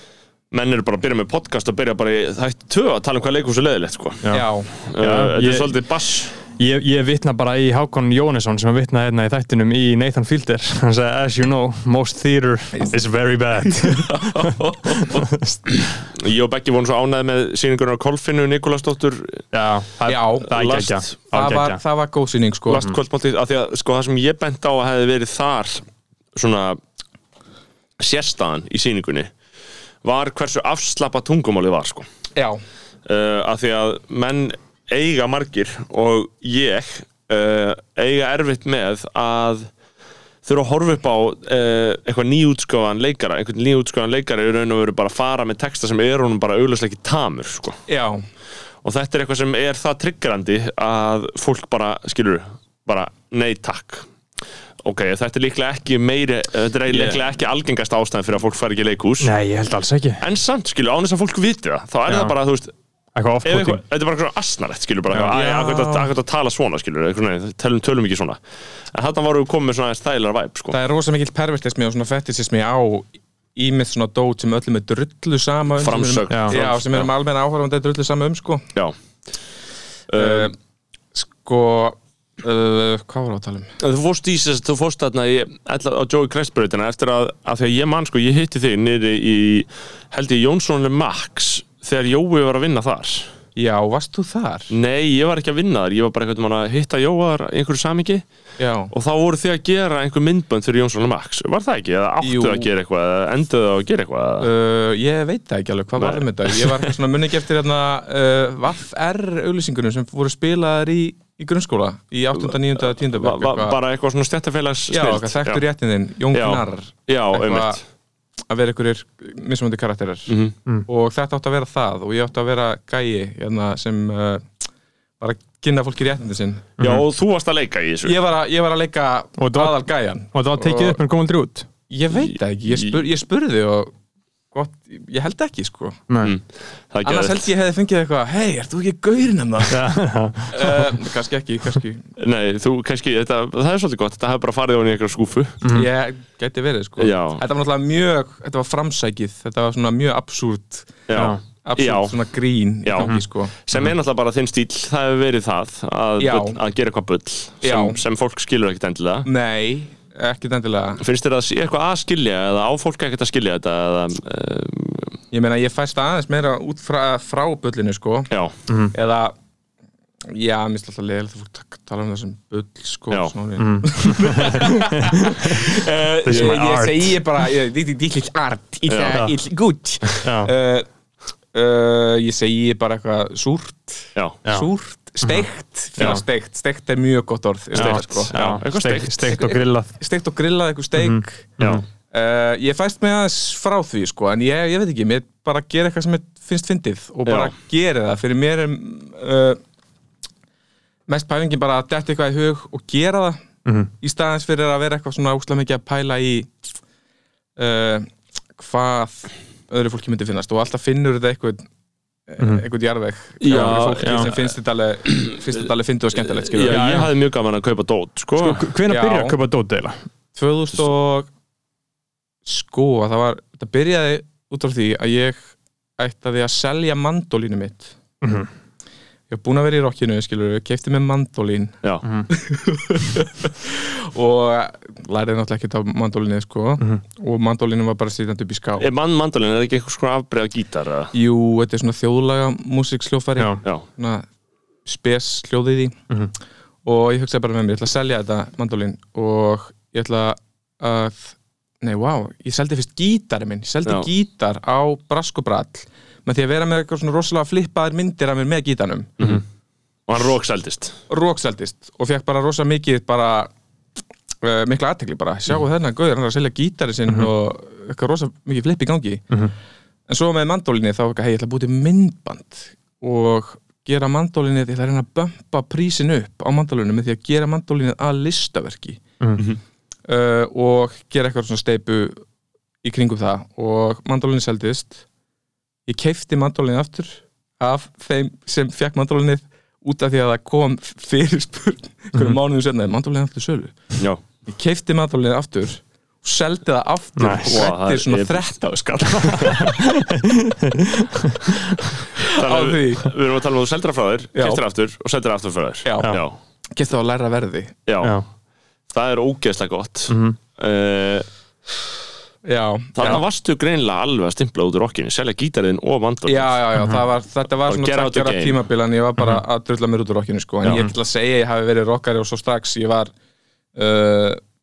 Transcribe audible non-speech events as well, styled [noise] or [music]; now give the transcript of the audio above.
menn eru bara að byrja með podcast og byrja bara í þætt tvö að tala um hvað leikús er leiðilegt sko. uh, Já, þetta ég- er svolítið bass Ég, ég vitna bara í Hákon Jónesson sem að vitna hérna í þættinum í Nathan Fielder [laughs] hann sagði as you know, most theater is very bad ég og Beggi vorum svo ánæði með sýningurinn á Kolfinu Nikolasdóttur Já, það, Já, það er last- gekkja það var, það var góð sýning sko last kvöldmáltíð af því að sko það sem ég bent á að hefði verið þar svona sérstaðan í sýningunni var hversu afslappa tungumáli var sko Já, uh, að því að menn eiga margir og ég uh, eiga erfitt með að þurfa að horfa upp á uh, eitthvað nýjútskofan leikara einhvern nýjútskofan leikara í raun og veru bara að fara með texta sem er honum bara augljóslega ekki tamur sko. já, og þetta er eitthvað sem er það triggerandi að fólk bara, skilur bara nei takk ok, þetta er líklega ekki meiri þetta er líklega ekki algengast ástæðan fyrir að fólk fari ekki í leikhús Nei, ég held alls ekki en samt, skilur, án þess að fólk viti það þá er Já. það bara, þú veist, Eitthvað Ef off-putting eitthvað, þetta er bara eitthvað asnarett skilur bara, Já. já, Já. akkur að tala svona skilur, eitthvað, nei, tölum, tölum ekki svona en þarna vorum við komið með svona aðeins þægilega væp sko. það er rosa mikill pervertismi og svona fetisismi á ímið svona dót sem öllum er drullu sama um, sem erum- framsögn, Já. Já, sem erum almenna áhverfandi drullu saman um sko já. uh, Uh, Sko uh, Hvað var það að tala um? þú fórst í þess þú fórst þarna í, ætla, á Joey Crestbrautina eftir að, að því að ég mann sko, ég hitti þig niðri í, held ég Jónssonle Max þegar Jói var að vinna þar Já, varst þú þar? nei, ég var ekki að vinna þar, ég var bara einhvern veginn að hitta Jóa þar í einhverju samingi Já og þá voru þið að gera einhver myndbönd fyrir Jónssonle Max, var það ekki, eða áttu Jú. að gera eitthvað, eða enduðu að gera eitthvað eða- Uh, ég veit það ekki alveg, hvað var Nei. það með þetta? Ég var eitthvað svona munið eftir hérna uh, Vaff-R auglýsingunum sem voru spilaðar í, í grunnskóla í 8. 9. 10. ba ba bara eitthvað svona stjættafélags Já, eitthvað þekktur réttin þinn, Jón Já. Gnar já, einmitt að vera einhverjir mismöndi karakterar Mhm. Mm. og þetta átti að vera það og ég átti að vera gæi hérna, sem uh, var að kynna fólki réttindi sinn já, og þú varst að leika í þessu Mhm. ég var að, ég var að leika Mm. Og þú- aðal gæjan Og það var tekið upp en komum aldrei út Ég veit það ekki, ég, spur, ég spurði og gott, ég held ekki sko Nei það er Annars geðveikt. held ég hefði fengið eitthvað Hei, ert þú ekki [laughs] gaurinn um það? uh, kannski ekki, kannski nei, þú kannski, þetta, það er svolítið gott þetta hefur bara farið á henni einhverja skúfu Mhm. Ég gæti verið sko Já. Þetta var náttúrulega mjög, þetta var framsækið Þetta var svona mjög absúrt já. Já. Absúrt svona grín í Já. Mhm. gangi sko sem er náttúrulega bara þinn stíl, það hefur verið það að, Já. bull, að gera eitthvað bull sem, Já. Mm. sem fólk skilur ekkert endilega Nei, ekki endilega finnst þér að sé eitthvað að skilja eða á fólk ekkert að skilja þetta eða, uh, Ég meina, ég fæst það aðeins meira út frá, frá bullinu sko já, Mm. Eða, já, mér slá alltaf leiðilegt að fólk tak- tala um það sem bull sko Já. svona, Mm. [laughs] [laughs] Eh, This is ég, my ég art. segi bara ég- þetta er líklega art it's, Já. a, it's good Já. uh, uh, ég segi bara eitthvað súrt já, já. súrt, steikt fyrir Já. steikt, steikt er mjög gott orð steikt, sko. Mhm. Já, eitthvað steikt- steikt. Steikt og grillað steikt og grillað eitthvað steik Mhm. Já. uh, ég fæst mig aðeins frá því sko, en ég, ég veit ekki, mér bara gera eitthvað sem mér finnst fyndið og bara Já. gera það fyrir mér er uh, mest pælingin bara að detta eitthvað í hug og gera það Mhm. í staðins fyrir að vera eitthvað svona úslega mikið að pæla í uh, hvað öðru fólki myndi finnast og alltaf finnur þetta eitthvað Mhm. eitthvað jarðveg hjá Já, öðru fólki já. sem finnst þetta alveg finnst þetta alveg fyndið og skemmtilegt skilur Já, við. ég hafði mjög gaman að kaupa dót sko. Hvenær Já. byrja að kaupa dót eila? 2000 og sko, það var, það byrjaði út af því að ég ætlaði að selja mandólínu mitt ég var búin að vera í rockinu, skilur við keipti með mandólín já, [laughs] og læriði náttúrulega ekkert á mandólínu sko, og mandólínu var bara sýtandi upp í ská Er Eh, mann mandalinn er ekki eitthvað svona afbreið gítar eða? Jú, þetta er svona þjóðlaga músiksljófari Já. já, svona spes hljóðið í og ég hugsaði bara með mér, ég ætla að selja þetta mandolin og ég ætla að nei, wow, ég seldi fyrst gítari minn, ég seldi Já. gítar á Braskobral með því að vera með eitthvað svona rosalega flippaðar myndir af mér með gítanum og hann róksældist róksældist og fekk bara rosa mikið bara uh, mikla aðtekli bara, sjáu þennan gauður hann er að selja gítari sinn og eitthvað rosa mikið flipp í gangi en svo með mandólinni þá eitthvað, hei, ég ætla að búti myndband og gera mandólinni ég ætla að reyna að bömpa prísin upp á mandólinu með því að gera mandólinni að listaverki uh, og gera eitthvað svona steipu í kringum það og mandólinni seldist ég keifti mandólinni aftur af þeim sem fekk mandólinnið út af því að það kom fyrirspurn hverju mánuðum senna, mandolinni aftur sölu já ég keipti mandolinni aftur og seldi það aftur Nice. og grætti svona 13 þrett á [laughs] skall Þannig á að því við, við erum að tala um að þú seldir það frá þér Já. keftir aftur og seldir það aftur frá þér Já. Já. keipti það á læra verði Já. Já. það er ógeðslega gott mm Mhm. já, Þannig já, varstu greinilega alveg að stimpla út úr rockinni selja gítarinn og já, mandolin já, Mhm. já það var, þetta Og var svona get out the takkjara game. tímabilan ég var bara að drulla mér út úr rockinu sko. en Já. ég ætla að segja að ég hafi verið rockari og svo strax ég var uh,